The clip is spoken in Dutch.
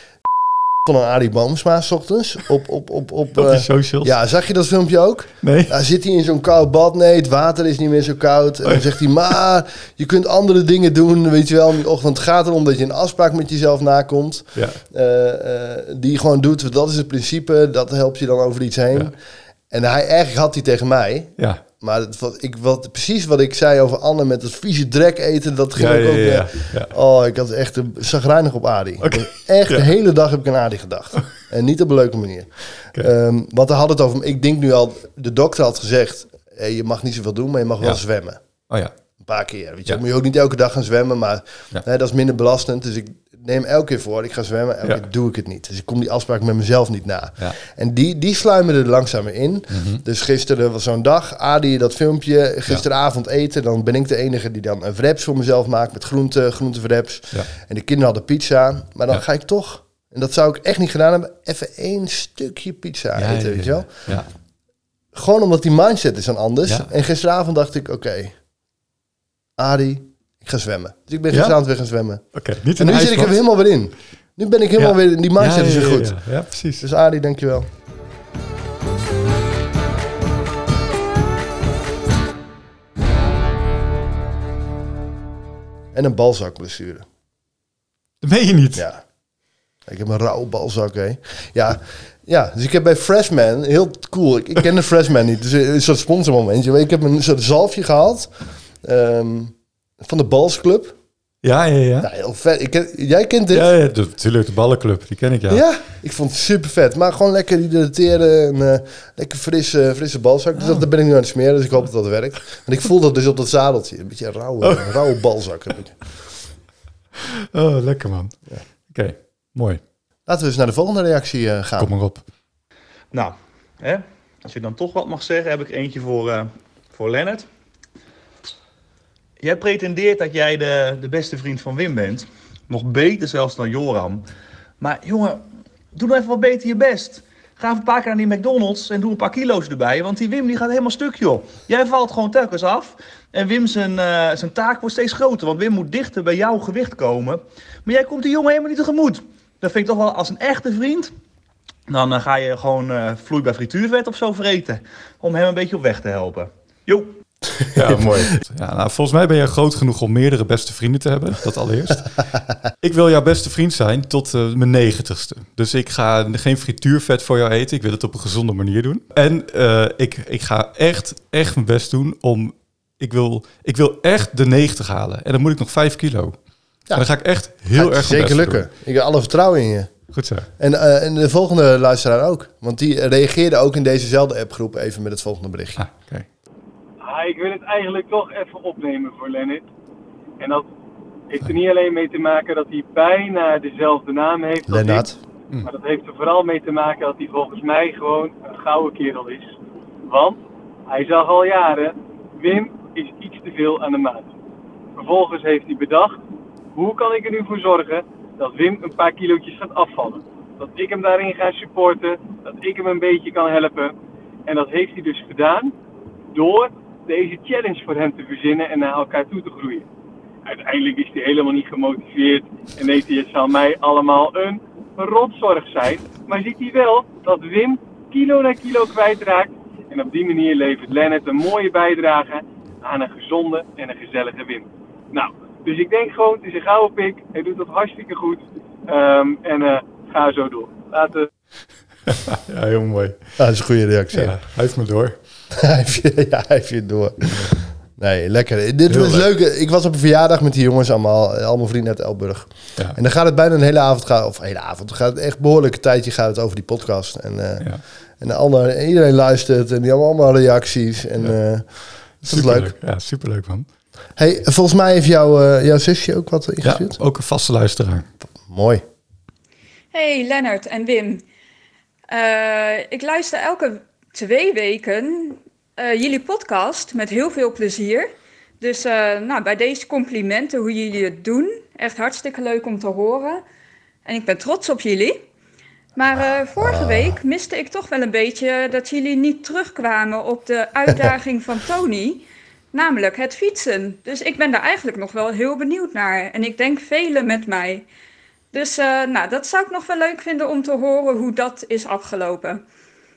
van een Arie Boomsma 's ochtends op... op, op, op Op eh, die socials? ja, zag je dat filmpje ook? Nee? Daar zit hij in zo'n koud bad. Nee, het water is niet meer zo koud. En dan Oh. zegt hij, maar je kunt andere dingen doen. Weet je wel, ochtend. Het gaat erom dat je een afspraak met jezelf nakomt. Ja. eh, eh, die je gewoon doet. Want dat is het principe. Dat helpt je dan over iets heen. Ja. En hij, eigenlijk had hij tegen mij. Ja. Maar het, wat, ik, wat, precies wat ik zei over Anne met dat vieze drek eten. Dat ging Ja, ook ja, ook... ja, ja. Oh, ik had echt een zagrijnig op Adi. Oké. Echt de hele dag heb ik aan Adi gedacht. En niet op een leuke manier. Ehm, want hij had het over... Ik denk nu al... De dokter had gezegd... hey, je mag niet zoveel doen, maar je mag wel zwemmen. Oh ja. Een paar keer. Weet je. Moet je ook niet elke dag gaan zwemmen. Maar hè, dat is minder belastend. Dus ik neem elke keer voor. Ik ga zwemmen. Elke Ja. keer doe ik het niet. Dus ik kom die afspraak met mezelf niet na. Ja. En die, die sluimerde er langzamer in. Mhm. Dus gisteren was zo'n dag. Adi, dat filmpje. Gisteravond eten. Dan ben ik de enige die dan een wraps voor mezelf maakt. Met groente, groentewraps. En de kinderen hadden pizza. Maar dan ga ik toch... En dat zou ik echt niet gedaan hebben. Even één stukje pizza eten, weet je wel? Ja. Gewoon omdat die mindset is dan anders. En gisteravond dacht ik, oké, Adi, ik ga zwemmen. Dus ik ben gisteravond weer gaan zwemmen. Oké, niet En nu zit ik er helemaal weer in. Nu ben ik helemaal weer in die mindset, is weer goed. Ja, ja, precies. Dus Adi, dankjewel. En een balzakblessure. Dat meen je niet. Ja. Ik heb een rauwe balzak, hè. Ja, ja, dus ik heb bij Freshman, heel cool, ik, ik ken de Freshman niet, dus een soort sponsormomentje. Ik heb een soort zalfje gehad ehm, van de Balsclub. Ja, ja, ja. Ja, heel vet. Ik ken, jij kent dit? Ja, ja, de- natuurlijk, de ballenclub, die ken ik, ja. Ja. ik vond het super vet. Maar gewoon lekker hydrateren en eh, lekker frisse, frisse balzak. Dus dat, daar ben ik nu aan het smeren, dus ik hoop dat dat werkt. En ik voel dat dus op dat zadeltje. Een beetje een rauwe, Oh. rauwe balzak heb ik. Oh, lekker man. Oké, mooi. Laten we eens naar de volgende reactie eh, gaan. Kom maar op. Nou, hè, als je dan toch wat mag zeggen, heb ik eentje voor, eh voor Lennart. Jij pretendeert dat jij de, de beste vriend van Wim bent. Nog beter zelfs dan Joram. Maar jongen, doe nou even wat beter je best. Ga even een paar keer naar die McDonald's en doe een paar kilo's erbij. Want die Wim die gaat helemaal stuk, joh. Jij valt gewoon telkens af. En Wim zijn, eh, zijn taak wordt steeds groter. Want Wim moet dichter bij jouw gewicht komen. Maar jij komt die jongen helemaal niet tegemoet. Dat vind ik toch wel als een echte vriend. Dan eh, ga je gewoon eh vloeibaar frituurvet of zo vreten. Om hem een beetje op weg te helpen. Jo. Ja, mooi. Ja, nou, volgens mij ben je groot genoeg om meerdere beste vrienden te hebben. Dat allereerst. ik wil jouw beste vriend zijn tot eh, mijn negentigste. Dus ik ga geen frituurvet voor jou eten. Ik wil het op een gezonde manier doen. En eh, ik, ik ga echt, echt mijn best doen om... Ik wil, ik wil echt de 90 halen. En dan moet ik nog 5 kilo. En dan ga ik echt heel erg Zeker lukken. Ik heb alle vertrouwen in je. Goed zo. En, eh, en de volgende luisteraar ook. Want die reageerde ook in dezezelfde appgroep even met het volgende berichtje. Ah, oké. Ah, ik wil het eigenlijk toch even opnemen voor Lennart. En dat heeft er niet alleen mee te maken dat hij bijna dezelfde naam heeft. als Lennart. Maar dat heeft er vooral mee te maken dat hij volgens mij gewoon een gouden kerel is. Want hij zag al jaren, Wim is iets te veel aan de maat. Vervolgens heeft hij bedacht, hoe kan ik er nu voor zorgen dat Wim een paar kilootjes gaat afvallen. Dat ik hem daarin ga supporten, dat ik hem een beetje kan helpen. En dat heeft hij dus gedaan door deze challenge voor hem te verzinnen en naar elkaar toe te groeien. Uiteindelijk is hij helemaal niet gemotiveerd en denkt hij, het zal mij allemaal een rotzorg zijn. Maar ziet hij wel dat Wim kilo na kilo kwijtraakt en op die manier levert Lennart een mooie bijdrage aan een gezonde en een gezellige Wim. Nou, dus ik denk gewoon, het is een gouden pik, hij doet dat hartstikke goed Ehm, en eh, ga zo door. Laten Ja, heel mooi. Dat is een goede reactie. Ja, hij heeft me door. hij heeft je, ja, je door. Nee, lekker. Dit Heel was leuk. leuk. Ik was op een verjaardag met die jongens, allemaal, allemaal vrienden uit Elburg. Ja. En dan gaat het bijna een hele avond, gaan, of een hele avond, dan gaat het echt behoorlijk een tijdje gaat het over die podcast. En, eh, Ja. en ander, iedereen luistert en die hebben allemaal reacties. En eh, dat is leuk. Superleuk. Ja, superleuk man. Hey, volgens mij heeft jouw, eh, jouw zusje ook wat Ja, ingestuurd. ook een vaste luisteraar. Mooi. Hey Lennart en Wim. Eh, ik luister elke twee weken eh, jullie podcast met heel veel plezier. Dus eh, nou, bij deze complimenten hoe jullie het doen. Echt hartstikke leuk om te horen. En ik ben trots op jullie. Maar eh, vorige week miste ik toch wel een beetje dat jullie niet terugkwamen op de uitdaging van Tony. Namelijk het fietsen. Dus ik ben daar eigenlijk nog wel heel benieuwd naar. En ik denk velen met mij. Dus nou, dat zou ik nog wel leuk vinden om te horen hoe dat is afgelopen.